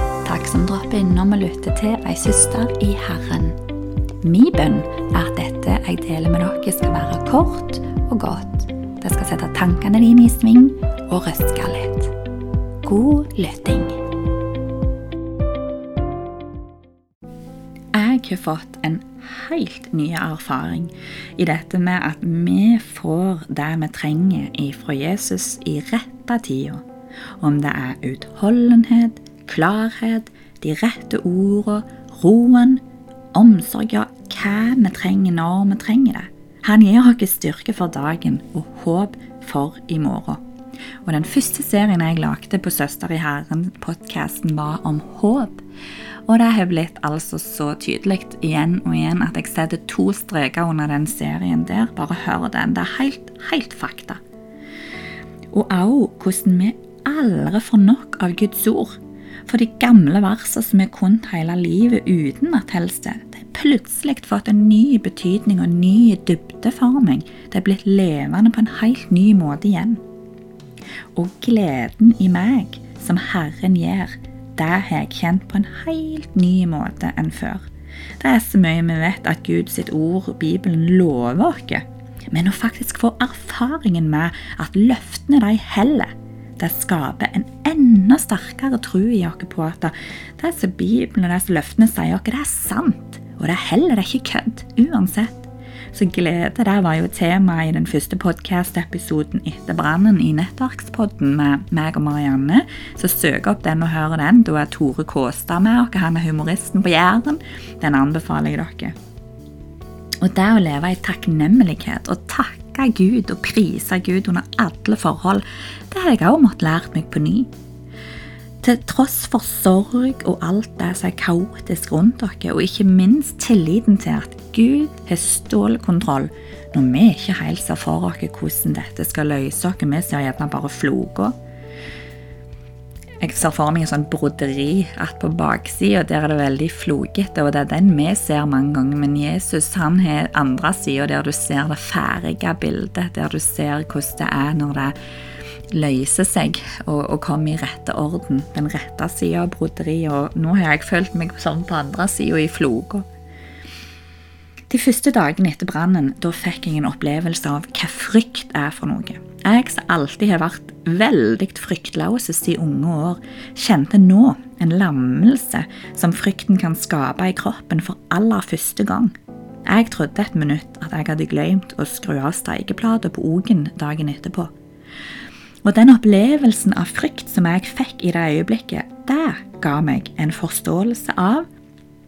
Takk som dropper innom og lytter til ei søster i Herren. Min bønn er at dette jeg deler med dere, skal være kort og godt. Det skal sette tankene dine i sving og røske litt. God lytting. Jeg har fått en helt ny erfaring i dette med at vi får det vi trenger ifra Jesus i rette tida. Om det er utholdenhet, klarhet, de rette ordene, roen, omsorg, ja, hva vi trenger når vi trenger det. Han gir oss styrke for dagen og håp for i morgen. Og Den første serien jeg lagde på Søster i Herren-podkasten, var om håp. Og det har blitt altså så tydelig igjen og igjen at jeg setter to streker under den serien der. Bare hør den. Det er helt, helt fakta. Og òg hvordan vi aldri får nok av Guds ord. For de gamle versene som er kunnet hele livet uten at helst det har plutselig fått en ny betydning og en ny dybdeforming. Det er blitt levende på en helt ny måte igjen. Og gleden i meg, som Herren gjør, det har jeg kjent på en helt ny måte enn før. Det er så mye vi vet at Guds ord, og Bibelen, lover oss. Men å faktisk få erfaringen med at løftene de heller, det skaper en enda sterkere tro i oss på at det som Bibelen og som løftene sier oss, det er sant. Og det er heller ikke kødd, uansett. Så glede det var jo temaet i den første podkast-episoden etter brannen i Nettverkspodden med meg og Marianne. Så søk opp den og hør den. Da er Tore Kåstad med oss. Han er humoristen på Jæren. Den anbefaler jeg dere. Og det å leve i takknemlighet og takke Gud og prise Gud under alle forhold, det har jeg også måttet lære meg på ny. Til tross for sorg og alt det som er kaotisk rundt dere, og ikke minst tilliten til at Gud har stålkontroll når vi ikke helt ser for oss hvordan dette skal løse oss, vi ser gjerne bare floker. Jeg ser for meg en sånn broderi at på baksida der er det veldig flogete, og det er den vi ser mange ganger. Men Jesus han har andre sida der du ser det ferdige bildet, der du ser hvordan det er når det løser seg og, og kommer i rette orden. Den rette sida av broderiet. Og nå har jeg følt meg sånn på andre sida i floka. De første dagene etter brannen da fikk jeg en opplevelse av hva frykt er for noe. Jeg som alltid har vært veldig fryktløs i unge år, kjente nå en lammelse som frykten kan skape i kroppen for aller første gang. Jeg trodde et minutt at jeg hadde glemt å skru av steikeplata på ogen dagen etterpå. Og den opplevelsen av frykt som jeg fikk i det øyeblikket, det ga meg en forståelse av